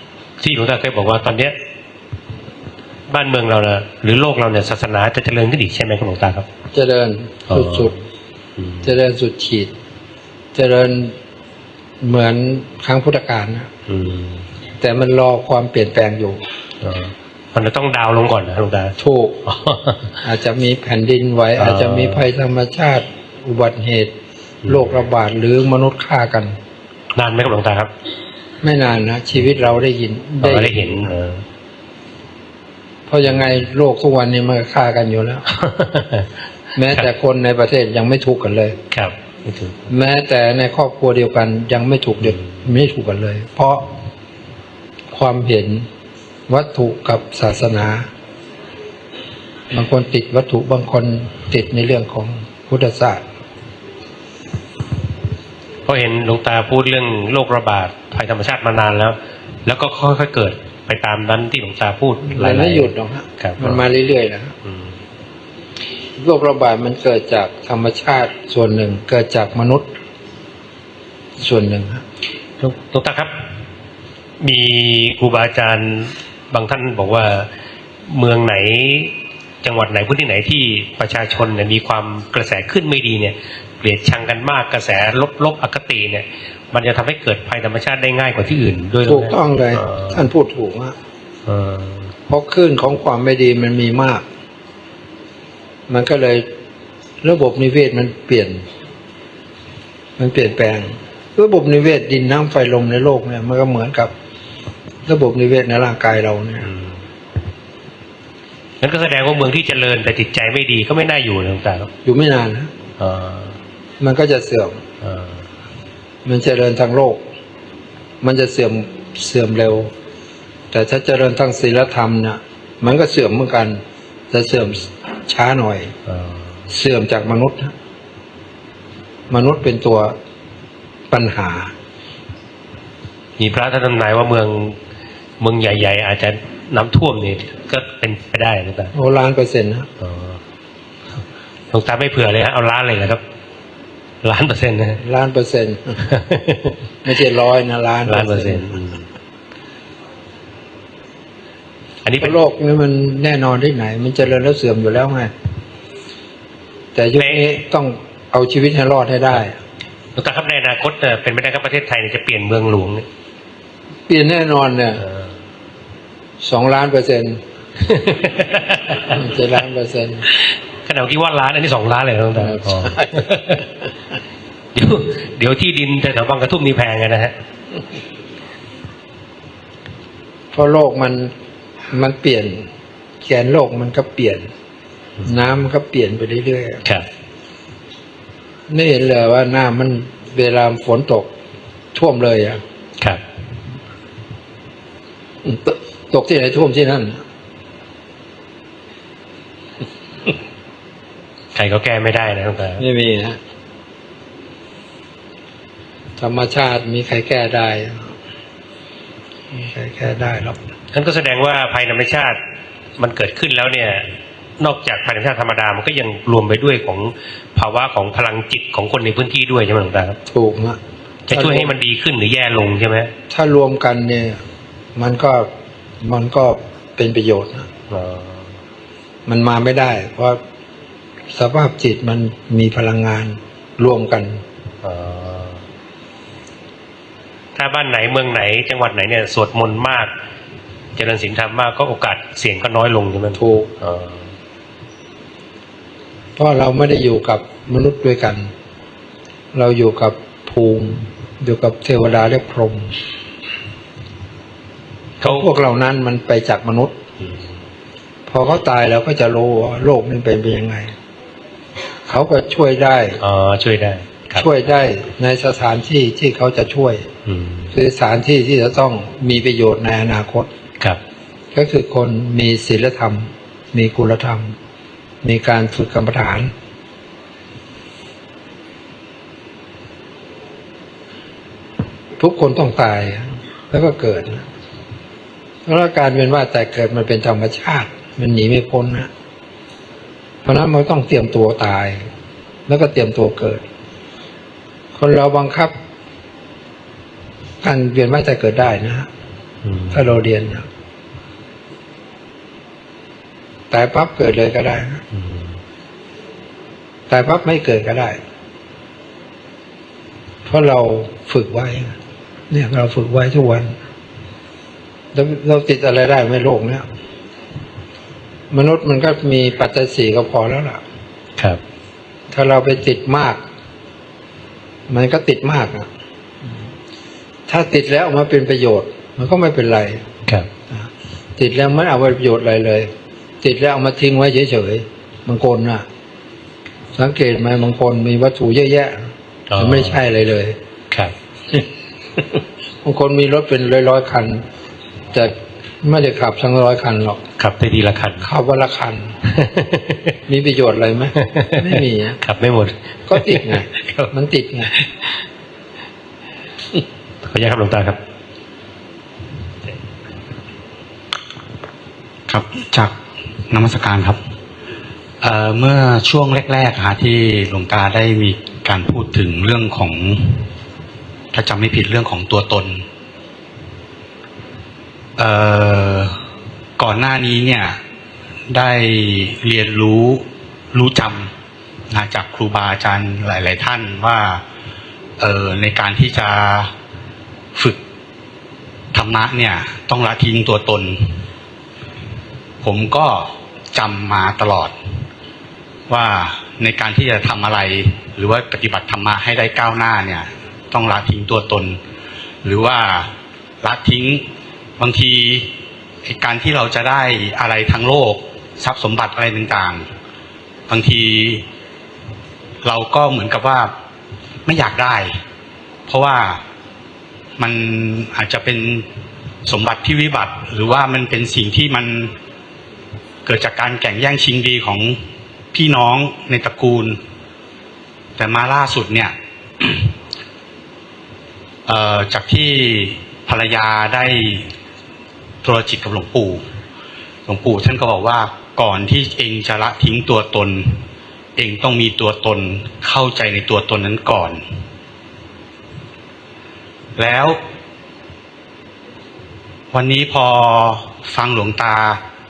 ที่หลวงตาเคยบอกว่าตอนเนี้ย บ้านเมืองเรานะหรือโลกเราเนี่ยศาสนาจะเจริญขึ้นอีกใช่ไหมครับหลวงตาครับ เจริญอ๋อสุดอืมๆเจริญสุดขีด เจริญเหมือนครั้งพุทธกาลนะอืมแต่มันรอความเปลี่ยนแปลงอยู่อ๋อมันจะต้องดาวน์ลงก่อนนะหลวงตาถูก อาจจะมีแผ่นดินไหวอ๋อออาจจะมีภัยธรรมชาติ อุบัติเหตุอืมโรคระบาดหรือมนุษย์ฆ่ากัน นานไหมครับหลวงตาครับ ไม่นานนะชีวิตเราได้ยินเราได้เห็นเออเพราะยังไงโลกทุกวันนี้มันก็ฆ่ากันอยู่แล้ว แม้แต่คนในประเทศยังไม่ถูกกันเลย ครับไม่ถูกแม้แต่ในครอบครัวเดียวกันยังไม่ถูกเด็กไม่ถูกกันเลย เพราะความเห็นวัตถุกับศาสนาบางคนติดวัตถุบางคนติดในเรื่องของพุทธศาสตร์เพราะเห็นหลวงตาพูดเรื่องโรคระบาด ภัยธรรมชาติมานานแล้ว แล้วก็ค่อยๆเกิดไปตามนั้นที่หลวงตาพูดหมัลานยๆไม่หยุดหรอกฮะครับ มันมาเรื่อยๆนะฮะอืมโรคระบาดมันเกิดจากธรรมชาติส่วนหนึ่ง เกิดจากมนุษย์ ส่วนหนึ่งฮะหลวงหลวงตาครับ มีครูบาอาจารย์บางท่านบอกว่าเมืองไหนจังหวัดไหนพื้นที่ไหนที่ประชาชนเนี่ยมีความกระแสขึ้นไม่ดีเนี่ยเกลียดชังกันมากกระแสลบลบอคติเนี่ย มันจะทำให้เกิดภัยธรรมชาติได้ง่ายกว่าที่อื่นด้วยหรืถูกไม่ต้องเลยท่านพูดถูกฮะเออเพราะคลื่นของความไม่ดีมันมีมาก มันก็เลยระบบนิเวศมันเปลี่ยน มันเปลี่ยนแปลง ระบบนิเวศดินน้ำไฟลมในโลกเนี่ย มันก็เหมือนกับ ระบบนิเวศในร่างกายเราเนี่ยอืมนั่นก็แสดงว่าเมืองที่เจริญแต่จิตใจไม่ดีก็ไม่น่าอยู่นะหลวงตาครับอยู่ไม่นานนะเออมันก็จะเสื่อมเออ มันเจริญทางโลก มันจะเสื่อมเสื่อมเร็ว แต่ถ้าเจริญทางศีลธรรมเนี่ยมันก็เสื่อมเหมือนกัน จะเสื่อมช้าหน่อยเออเสื่อมจากมนุษย์นะมนุษย์เป็นตัวปัญหา มีพระท่านทำนายว่าเมืองเมืองใหญ่ ๆ อาจจะน้ำท่วมนี่ก็เป็นไปได้หลวงตาโอล้านเปอร์เซ็นต์นะอ๋อหลวงตาไม่เผื่อเลยฮะเอาล้านเลยนะครับ ล้านเปอร์เซ็นต์นะฮะล้านเปอร์เซ็นต์ไม่ใช่ร้อยนะล้านล้านเปอร์เซ็นต์อืมอันนี้เป็นโลกนี้มันแน่นอนที่ไหน มันเจริญแล้วเสื่อมอยู่แล้วไงแต่ยุคนี้ต้องเอาชีวิตให้รอดให้ได้หลวงตาครับในอนาคตเนี่ยเป็นไปได้ครับประเทศไทยเนี่ยจะเปลี่ยนเมืองหลวงเนี่ยเปลี่ยนแน่นอนเนี่ยเออสองล้านเปอร์เซ็นต์ไม่ใช่ล้านเปอร์เซ็นต์ขนาดคิดว่าล้านอันนี้สองล้านเลยนะหลวงตาครับอ๋อ เดี๋ยวเดี๋ยวที่ดินแถวๆบางกระทุ่มนี่แพงไงนะฮะเพราะโลกมันมันเปลี่ยนแกนโลกมันก็เปลี่ยน น้ำมันก็เปลี่ยนไปเรื่อยๆครับไม่เห็นเลยว่าน้ำมันเวลาฝนตกท่วมเลยอะครับตตกที่ไหนท่วมที่นั่น ใครก็แก้ไม่ได้นะหลวงตาไม่มีนะ ธรรมชาติมีใครแก้ได้มีใครแก้ได้หรอกนั่นก็แสดงว่าภัยธรรมชาติมันเกิดขึ้นแล้วเนี่ย นอกจากภัยธรรมชาติธรรมดามันก็ยังรวมไปด้วยของภาวะของพลังจิตของคนในพื้นที่ด้วยใช่ไหมหลวงตาครับถูกนะจะช่วยให้มันดีขึ้นหรือแย่ลงใช่ไหมถ้ารวมกันเนี่ย มันก็มันก็เป็นประโยชน์นะอ๋อมันมาไม่ได้ เพราะสภาพจิตมันมีพลังงานรวมกันอ๋อ ถ้าบ้านไหนเมืองไหน จังหวัดไหนเนี่ยสวดมนต์มาก เจริญศีลธรรมมากก็โอกาสเสี่ยงก็น้อยลงใช่ไหมถูกอ๋อเพราะเราไม่ได้อยู่กับมนุษย์ด้วยกัน เราอยู่กับภูมิอยู่กับเทวดาและพรหมเขาพวกเหล่านั้นมันไปจากมนุษย์อืมพอเขาตายเราก็จะรู้ว่าโลกนี้เป็นไปยังไง เขาก็ช่วยได้อ๋อช่วยได้ครับช่วยได้ในสถานที่ที่เขาจะช่วยอืม คือสถานที่ที่จะต้องมีประโยชน์ในอนาคตครับ ก็คือคนมีศีลธรรม มีคุณธรรม มีการฝึกกรรมฐาน ทุกคนต้องตายแล้วก็เกิดนะแล้วการเป็นว่าแต่เกิดมันเป็นธรรมชาติ มันหนีไม่พ้นนะเพราะฉะนั้นมันต้องเตรียมตัวตาย แล้วก็เตรียมตัวเกิด คนเราบังคับ การเวียนว่ายแต่เกิดได้นะฮะอืมถ้าเราเรียนนะตายปั๊บเกิดเลยก็ได้นะอืมตายปั๊บไม่เกิดก็ได้ เพราะเราฝึกไว้ เนี่ยเราฝึกไว้ทุกวันเราเราติดอะไรได้ไหม่โลกเนี่ยมนุษย์มันก็มีปัจจัยสี่ก็พอแล้วล่ะ ครับ ถ้าเราไปติดมาก มันก็ติดมากอะ ถ้าติดแล้วเอามาเป็นประโยชน์ มันก็ไม่เป็นไรครับนะติดแล้วไม่เอาไปประโยชน์อะไรเลย ติดแล้วเอามาทิ้งไว้เฉยๆบางคนน่ะสังเกตไหมบางคนมีวัตถุเยอะแยะอ๋อมันไม่ใช่อะไรเลย ครับบางคนมีรถเป็นร้อยๆคัน แต่ไม่ได้ขับทั้งร้อยคันหรอกขับได้ดีละคันขับวันละคัน มีประโยชน์อะไรไหมไม่มีนะขับไม่หมด ก็ติดไงครับมันติดไงข ออนุญาตครับหลวงตาครับ ครับจากนมัสการครับเอ่อเมื่อช่วงแรกๆฮะที่หลวงตาได้มีการพูดถึงเรื่องของถ้าจำไม่ผิดเรื่องของตัวตนเอ่อก่อนหน้านี้เนี่ยได้เรียนรู้รู้จำนะจากครูบาอาจารย์หลาย ๆ ท่านว่าเอ่อในการที่จะ ฝึกธรรมะเนี่ย ต้องละทิ้งตัวตน ผมก็จำมาตลอด ว่าในการที่จะทำอะไร หรือว่าปฏิบัติธรรมะให้ได้ก้าวหน้าเนี่ย ต้องละทิ้งตัวตน หรือว่าละทิ้งบางทีการที่เราจะได้อะไรทั้งโลก ทรัพย์สมบัติอะไรต่างๆ บางที เราก็เหมือนกับว่าไม่อยากได้ เพราะว่า มันอาจจะเป็นสมบัติที่วิบัติ หรือว่ามันเป็นสิ่งที่มันเกิดจากการแข่งแย่งชิงดีของพี่น้องในตระกูล แต่มาล่าสุดเนี่ยจากที่ภรรยาได้โทรจิตกับหลวงปู่ หลวงปู่ท่านก็บอกว่าก่อนที่เองจะละทิ้งตัวตน เองต้องมีตัวตนเข้าใจในตัวตนนั้นก่อน แล้ว วันนี้พอฟังหลวงตา